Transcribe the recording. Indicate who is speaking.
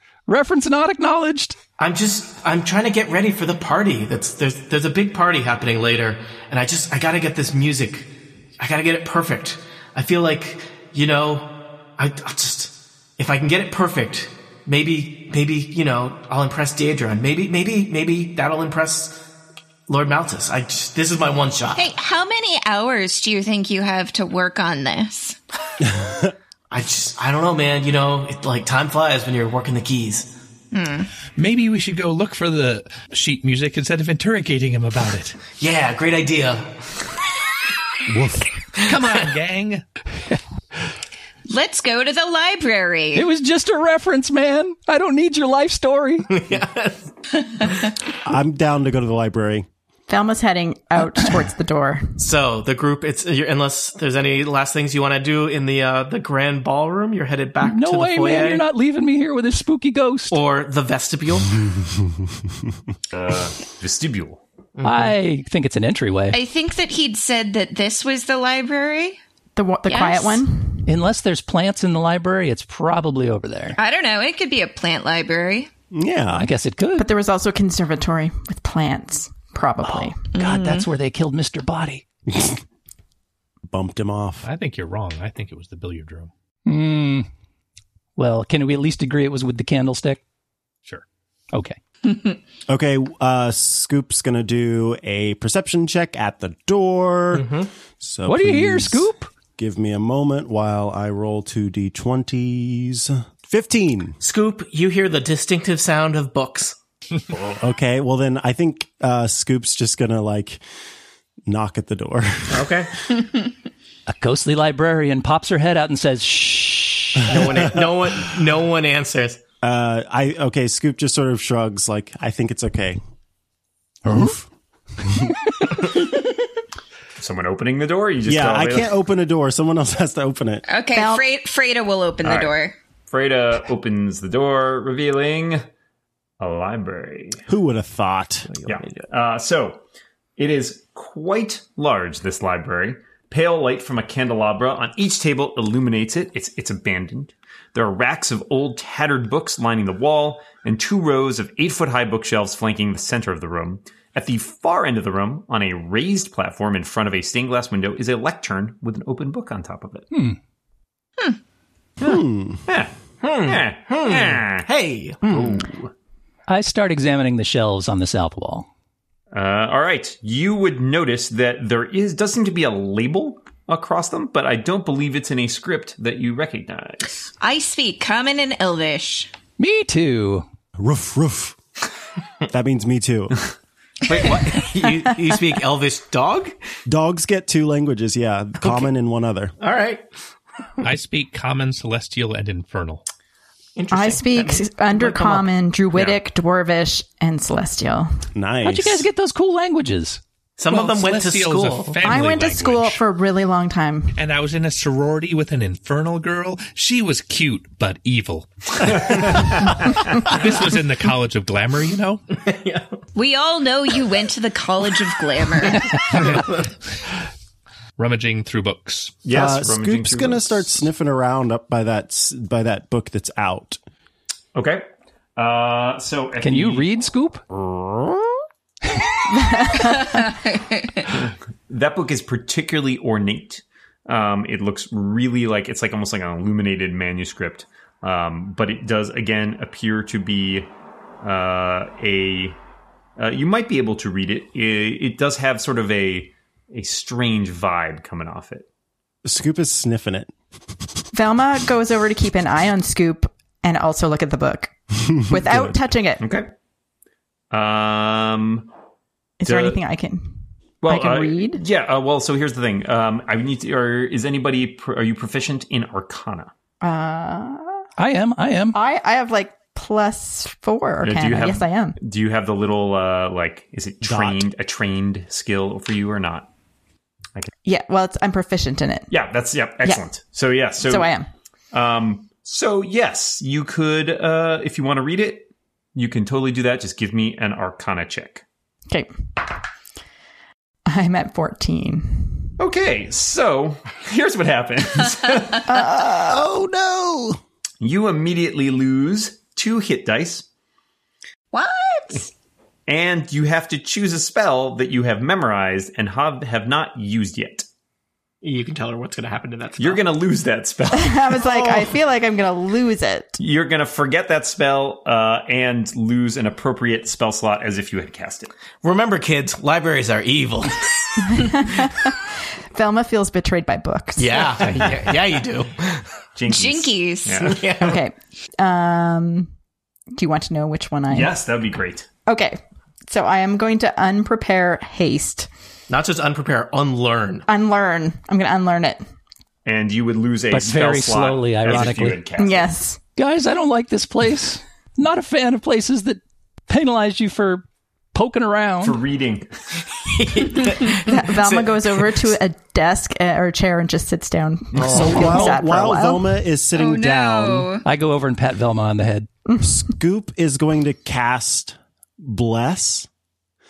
Speaker 1: Reference not acknowledged.
Speaker 2: I'm just I'm trying to get ready for the party. That's there's there's a big party happening later, and I just I gotta get this music. I gotta get it perfect. I feel like you know I I'll just if I can get it perfect, maybe maybe you know I'll impress Deidre, and maybe maybe maybe that'll impress Lord Malthus. I just, this is my one shot.
Speaker 3: Hey, how many hours do you think you have to work on this?
Speaker 2: I just I don't know, man. You know, it, like time flies when you're working the keys.
Speaker 4: Maybe we should go look for the sheet music instead of interrogating him about it.
Speaker 2: Yeah, great idea.
Speaker 4: Come on, gang.
Speaker 3: Let's go to the library.
Speaker 1: It was just a reference, man. I don't need your life story.
Speaker 5: I'm down to go to the library.
Speaker 6: Velma's heading out towards the door.
Speaker 2: So the group, it's you're, unless there's any last things you want to do in the uh, the grand ballroom, you're headed back to
Speaker 1: No
Speaker 2: the
Speaker 1: way,
Speaker 2: foyer
Speaker 1: man. You're not leaving me here with this spooky ghost.
Speaker 2: or the vestibule.
Speaker 7: Vestibule.
Speaker 1: I think it's an entryway.
Speaker 3: I think that he'd said that this was the library.
Speaker 6: The wa- the
Speaker 3: Yes.
Speaker 6: quiet one.
Speaker 1: Unless there's plants in the library, it's probably over there.
Speaker 3: I don't know. It could be a plant library.
Speaker 5: Yeah.
Speaker 1: I guess it could.
Speaker 6: But there was also a conservatory with plants, probably.
Speaker 1: God, that's
Speaker 7: Mm-hmm.
Speaker 1: where they killed Mr. Body.
Speaker 5: Bumped him off.
Speaker 4: I think you're wrong. I think it was the billiard room.
Speaker 7: Mm.
Speaker 1: Hmm. Well, can we at least agree it was with the candlestick?
Speaker 4: Sure.
Speaker 1: Okay.
Speaker 5: Okay, uh Scoop's gonna do a perception check at the door. So
Speaker 1: Mm-hmm. what do you hear,
Speaker 5: please
Speaker 1: Scoop?
Speaker 5: Give me a moment while I roll two D twenties. Fifteen.
Speaker 2: Scoop, you hear the distinctive sound of books.
Speaker 5: Okay, well then I think uh Scoop's just gonna like knock at the door.
Speaker 2: Okay,
Speaker 1: A ghostly librarian pops her head out and says, "Shh."
Speaker 2: no one, no one, no one answers.
Speaker 5: Uh I okay, Scoop just sort of shrugs like I think it's okay.
Speaker 7: Someone opening the door. You just
Speaker 5: yeah,
Speaker 7: tell
Speaker 5: I
Speaker 7: me-
Speaker 5: can't open a door. Someone else has to open it.
Speaker 3: Okay,
Speaker 6: Val-
Speaker 3: Fre- Freda will open the
Speaker 7: right.
Speaker 3: door.
Speaker 7: Freda opens the door, revealing a library.
Speaker 5: Who would have thought?
Speaker 7: Yeah. Uh, so it is quite large, this library. Pale light from a candelabra on each table illuminates it. It's, it's abandoned. There are racks of old, tattered books lining the wall, and two rows of eight foot high bookshelves flanking the center of the room. At the far end of the room, on a raised platform in front of a stained glass window, is a lectern with an open book on top of it. Hmm. Hmm. Yeah. Hmm. Yeah. Yeah.
Speaker 2: Hey.
Speaker 1: I start examining the shelves on the south wall.
Speaker 7: Uh, all right. You would notice that there is does seem to be a label across them, but I don't believe it's in a script that you recognize.
Speaker 3: I speak common and elvish.
Speaker 1: Me too.
Speaker 5: Roof, roof. that means me too.
Speaker 2: Wait, what? you, you speak Elvish dog?
Speaker 5: Dogs get two languages, yeah, common and one other.
Speaker 2: All right.
Speaker 4: I speak common, celestial, and infernal.
Speaker 2: Interesting.
Speaker 6: I speak
Speaker 2: That means-
Speaker 6: undercommon, druidic, dwarvish, and celestial.
Speaker 5: Nice.
Speaker 1: How'd you guys get those cool languages?
Speaker 2: Some of
Speaker 4: Well,
Speaker 2: them went to
Speaker 4: celestial is a
Speaker 2: school.
Speaker 4: family
Speaker 6: I went to school
Speaker 4: language.
Speaker 6: for a really long time.
Speaker 4: and I was in a sorority with an infernal girl. She was cute but evil. this was in the College of Glamour, you know.
Speaker 3: We all know you went to the College of Glamour.
Speaker 4: Rummaging through books.
Speaker 7: Yes.
Speaker 5: Uh,
Speaker 7: rummaging
Speaker 5: Scoop's
Speaker 7: through
Speaker 5: gonna
Speaker 7: those.
Speaker 5: start sniffing around up by that s- by that book that's out.
Speaker 7: Okay. Uh, so at
Speaker 1: Can
Speaker 7: the-
Speaker 1: you read, Scoop?
Speaker 7: that book is particularly ornate. Um, it looks really like it's like almost like an illuminated manuscript, um, but it does again appear to be uh, a. Uh, you might be able to read it. it. It does have sort of a a strange vibe coming off it.
Speaker 5: Scoop is sniffing it.
Speaker 6: Velma goes over to keep an eye on Scoop and also look at the book without touching it.
Speaker 7: Okay. Um.
Speaker 6: Is there
Speaker 7: Duh.
Speaker 6: anything I can?
Speaker 7: Well,
Speaker 6: I can
Speaker 7: uh,
Speaker 6: read?
Speaker 7: Yeah. Uh, well, so here's the thing. Um, I need to. Are, is anybody? Pr- are you proficient in Arcana?
Speaker 1: I am. I am.
Speaker 6: I I have like plus four.
Speaker 7: Yeah, do
Speaker 6: Arcana.
Speaker 7: you have-
Speaker 6: yes, I am.
Speaker 7: Do you have the little uh like is it trained a trained skill for you or not?
Speaker 6: Yeah. Well, it's, I'm proficient in it,
Speaker 7: Yeah, that's yeah, excellent. So yeah, so,
Speaker 6: so I am.
Speaker 7: um so yes, you could uh if you want to read it, you can totally do that. Just give me an arcana check.
Speaker 6: Okay. I'm at fourteen.
Speaker 7: Okay, so here's what happens.
Speaker 5: Oh no!
Speaker 7: you immediately lose two hit dice
Speaker 3: what?
Speaker 7: and you have to choose a spell that you have memorized and have, have not used yet.
Speaker 2: You can tell her what's going to happen to that.
Speaker 7: You're going to lose that spell.
Speaker 6: I was like,
Speaker 5: Oh.
Speaker 6: I feel like I'm gonna lose it.
Speaker 7: You're going to forget that spell uh, and lose an appropriate spell slot as if you had cast it.
Speaker 2: Remember, kids, libraries are evil.
Speaker 6: Velma feels betrayed by books.
Speaker 2: yeah. yeah. Yeah, you do.
Speaker 7: Jinkies.
Speaker 3: Jinkies.
Speaker 7: Yeah.
Speaker 6: Okay. Um, do you want to know which one I? am?
Speaker 7: Yes, that would be great.
Speaker 6: Okay. So I am going to unprepare haste,
Speaker 2: Not just unprepare, unlearn.
Speaker 6: unlearn. I'm going to unlearn it.
Speaker 7: And you would lose a
Speaker 1: But
Speaker 7: spell
Speaker 1: very
Speaker 7: slot
Speaker 1: slowly,
Speaker 7: as if you
Speaker 1: ironically.
Speaker 7: had cast it.
Speaker 6: Yes.
Speaker 1: Guys, I don't like this place. Not a fan of places that penalize you for poking around.
Speaker 7: For reading.
Speaker 6: Velma goes over to a desk uh, or a chair and just sits down.
Speaker 5: So
Speaker 6: Sat for
Speaker 5: Oh. while,
Speaker 6: a
Speaker 5: while
Speaker 6: while.
Speaker 5: Velma is sitting
Speaker 3: Oh,
Speaker 5: down,
Speaker 3: no.
Speaker 1: I go over and pat Velma on the head.
Speaker 5: Scoop is going to cast bless.